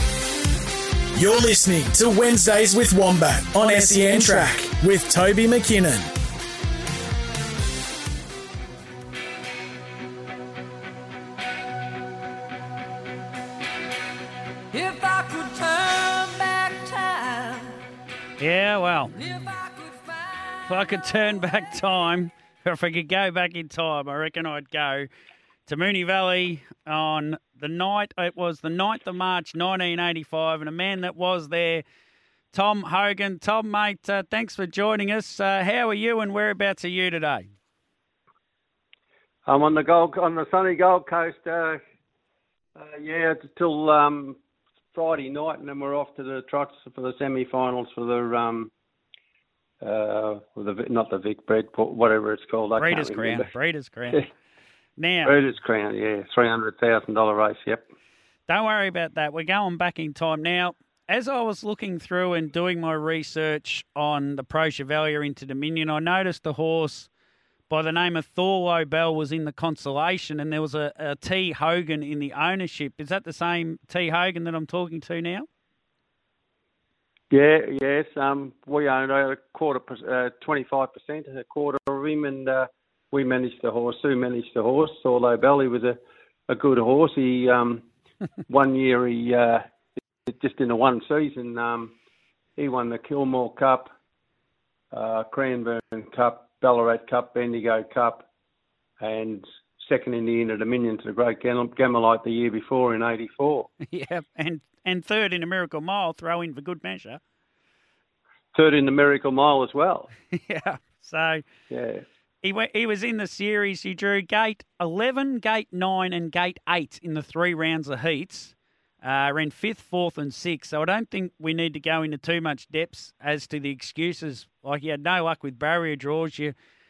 You're listening to Wednesdays with Wombat on SEN Track with Toby McKinnon. Yeah, well, if I could find if I could turn back time, or if I could go back in time, I reckon I'd go to Moonee Valley on the night, it was the 9th of March 1985, and a man that was there, Tom Hogan. Tom, mate, uh, thanks for joining us. Uh, how are you and whereabouts are you today? I'm on the Gold on the sunny Gold Coast. Uh, uh, yeah, it's till um, Friday night, and then we're off to the trucks for the semi-finals for the um, uh, the not the Vic Bread, whatever it's called. I Breeders' Crown. Breeders' Crown. Now, Breeders' Crown. Yeah, three hundred thousand dollar race. Yep. Don't worry about that. We're going back in time now. As I was looking through and doing my research on the Preux Chevalier Inter Dominion, I noticed the horse by the name of Thorlo Bell was in the consolation, and there was a, a T Hogan in the ownership. Is that the same T Hogan that I'm talking to now? Yeah, yes. Um, we owned a quarter, twenty-five percent, a quarter of him, and uh, we managed the horse. Sue managed the horse. Although Belly was a, a good horse. He um, one year he uh, just in the one season um, he won the Kilmore Cup, uh, Cranbourne Cup, Ballarat Cup, Bendigo Cup, and second in the Inter Dominion to the Great Gam- Gammalite the year before in '84. yeah, and and third in a Miracle Mile, throw in for good measure. Third in the Miracle Mile as well. yeah, so Yeah. He went, he was in the series. He drew gate 11, gate 9, and gate 8 in the three rounds of heats. Uh, ran fifth, fourth, and sixth. So I don't think we need to go into too much depths as to the excuses. Like you had no luck with barrier draws. You,